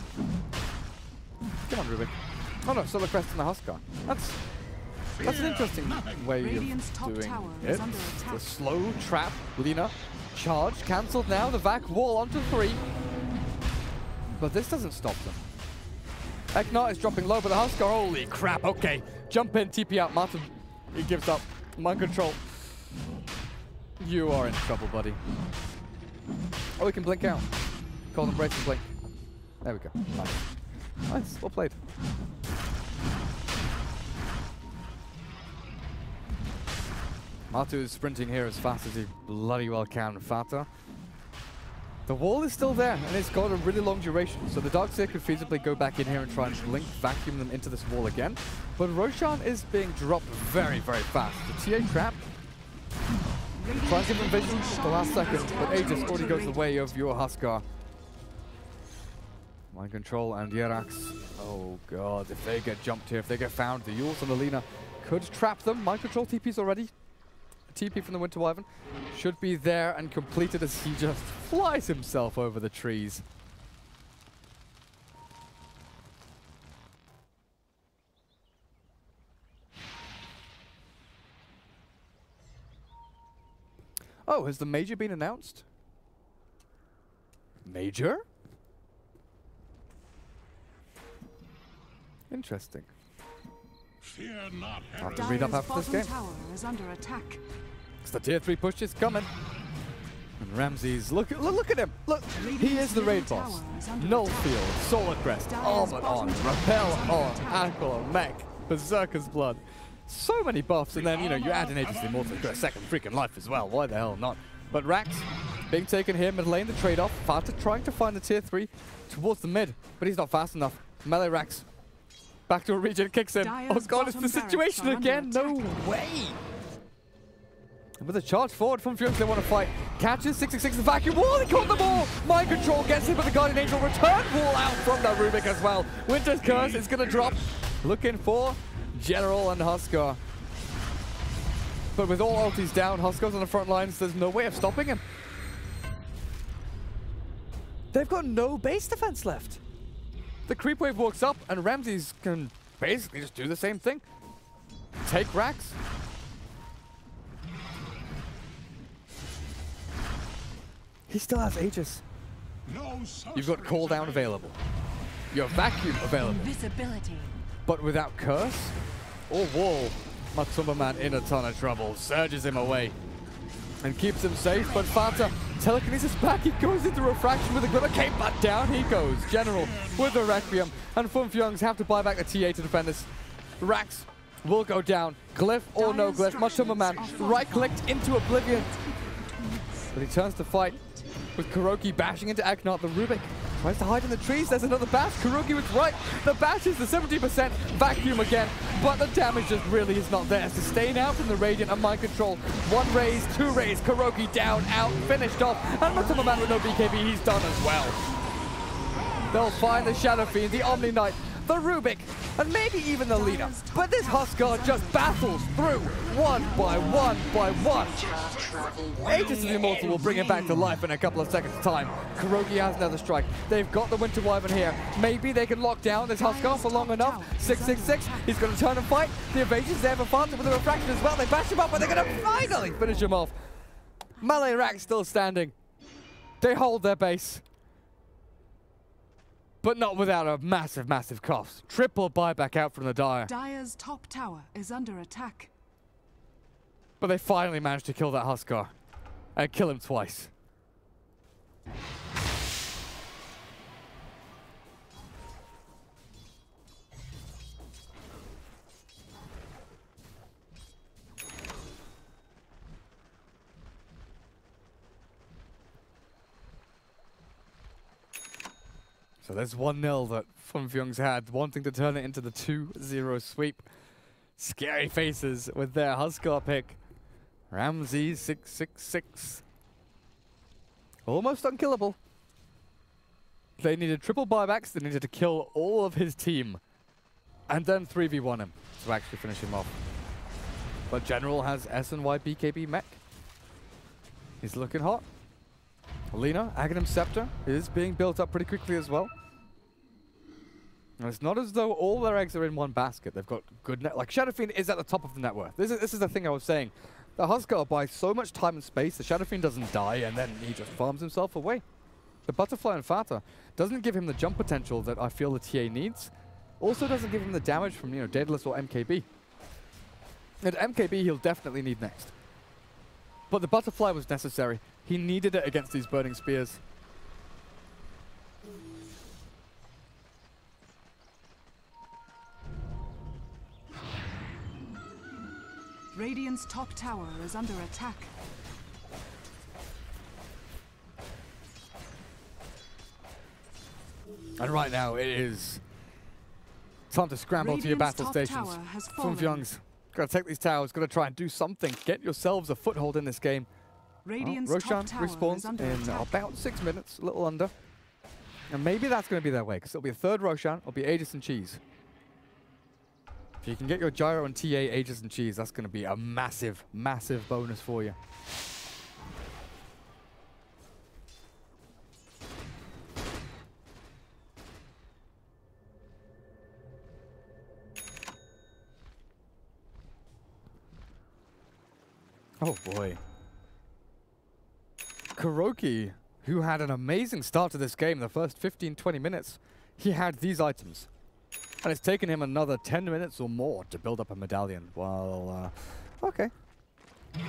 Come on, Ruby. Oh no, Solar Crest on the Huskar. That's that's an interesting way Radiant's of top doing tower it. is under The slow trap, Lina. Charge, cancelled now, the Vac wall onto three. But this doesn't stop them. Eknart is dropping low, but the Huskar, holy crap, okay. Jump in, TP out, Martin. He gives up. Mind control. You are in trouble, buddy. Oh, we can blink out. Call them brace and blink. There we go. Nice. Nice, well played. Matu is sprinting here as fast as he bloody well can. Fata. The wall is still there, and it's got a really long duration, so the Darkseer could feasibly go back in here and try and blink, vacuum them into this wall again. But Roshan is being dropped very, very fast. The TA trap Try to give them vision the last second, but Aegis already goes the way of your Huskar. Mind control and JerAx. Oh god, if they get jumped here, if they get found, the Yules and the Lina could trap them. Mind control TP's already. TP from the Winter Wyvern should be there and completed as he just flies himself over the trees. Oh, has the Major been announced? Major? Interesting. Fear not, I'll have to read up after this game. tower is under attack. It's the tier 3 push is coming. And Ramzes, look, look, look at him. Look, he is the raid boss. Null. Field, Solar Crest, Dire's Armor on, Repel on. Aqua, Mech, Berserker's Blood. So many buffs, and then, you know, you add an Aegis Immortal, got a second freaking life as well. Why the hell not? But Rax being taken here, mid lane, the trade-off. Fata trying to find the tier 3 towards the mid, but he's not fast enough. Melee Rax back to a region, kicks in. Dire's oh god, it's the situation again. No way. With a charge forward from Fuchs, they want to fight. Catches 666 the vacuum wall. He caught the ball. Mind control gets him, but the Guardian Angel return wall out from the Rubick as well. Winter's Curse is going to drop. Looking for General and Huskar. But with all ultis down, Huskar's on the front lines. There's no way of stopping him. They've got no base defense left. The creep wave walks up, and Ramzes can basically just do the same thing. Take racks. He still has Aegis. No You've got call down available. You have vacuum available. Invisibility. But without curse oh, or wall, Matumbaman in a ton of trouble. Surges him away and keeps him safe. But Fata, telekinesis back. He goes into refraction with a glimmer. Okay, but down he goes. General with the Requiem. And Fünf Jungs have to buy back the TA to defend this. Rax will go down. Glyph or no glyph. Matumbaman right clicked into Oblivion. But he turns to fight with KuroKy bashing into Aknot. The Rubick tries to hide in the trees. There's another bash. KuroKy was right. The bash is the 70% vacuum again, but the damage just really is not there. Sustain out from the Radiant and Mind Control. One raise, two raise. KuroKy down, out, finished off. And Matumbaman with no BKB, he's done as well. They'll find the Shadow Fiend, the Omni Knight, the Rubick, and maybe even the leader. But this Huskar just battles through one by one by one. Aegis of the Immortal will bring him back to life in a couple of seconds' time. KuroKy has another strike. They've got the Winter Wyvern here. Maybe they can lock down this Huskar for long enough. 666, he's going to turn and fight. The evasion's there for Fata with the refraction as well. They bash him up, but they're going to finally finish him off. Melee Rack still standing. They hold their base but not without a massive, massive cost. Triple buyback out from the Dire. Dire's top tower is under attack. But they finally managed to kill that Huskar. And kill him twice. So there's 1-0 that Funfyung's had, wanting to turn it into the 2-0 sweep. Scary faces with their Huskar pick. Ramzes 666. Almost unkillable. They needed triple buybacks, they needed to kill all of his team. And then 3v1 him to actually finish him off. But General has S and Y BKB mech. He's looking hot. Lina, Aghanim Scepter is being built up pretty quickly as well. And it's not as though all their eggs are in one basket. They've got good net. Like Shadow Fiend is at the top of the net worth. This is this is the thing I was saying. The Huskar buys so much time and space. The Shadow Fiend doesn't die, and then he just farms himself away. The Butterfly and Fata doesn't give him the jump potential that I feel the TA needs. Also doesn't give him the damage from you know Daedalus or MKB. And MKB he'll definitely need next. But the Butterfly was necessary. He needed it against these Burning Spears. Radiant's top tower is under attack. And right now it is time to scramble to your battle stations. has gotta take these towers, gotta try and do something. Get yourselves a foothold in this game. Radiant's Well, top Roshan tower respawns is under in attack. about six minutes, a little under. And maybe that's going to be their way, because it'll be a third Roshan, it'll be Aegis and Cheese. You can get your Gyro on TA Aegis and Cheese, that's going to be a massive, massive bonus for you. Oh boy. KuroKy, who had an amazing start to this game, the first 15-20 minutes, he had these items. And it's taken him another 10 minutes or more to build up a medallion. Well, uh, okay.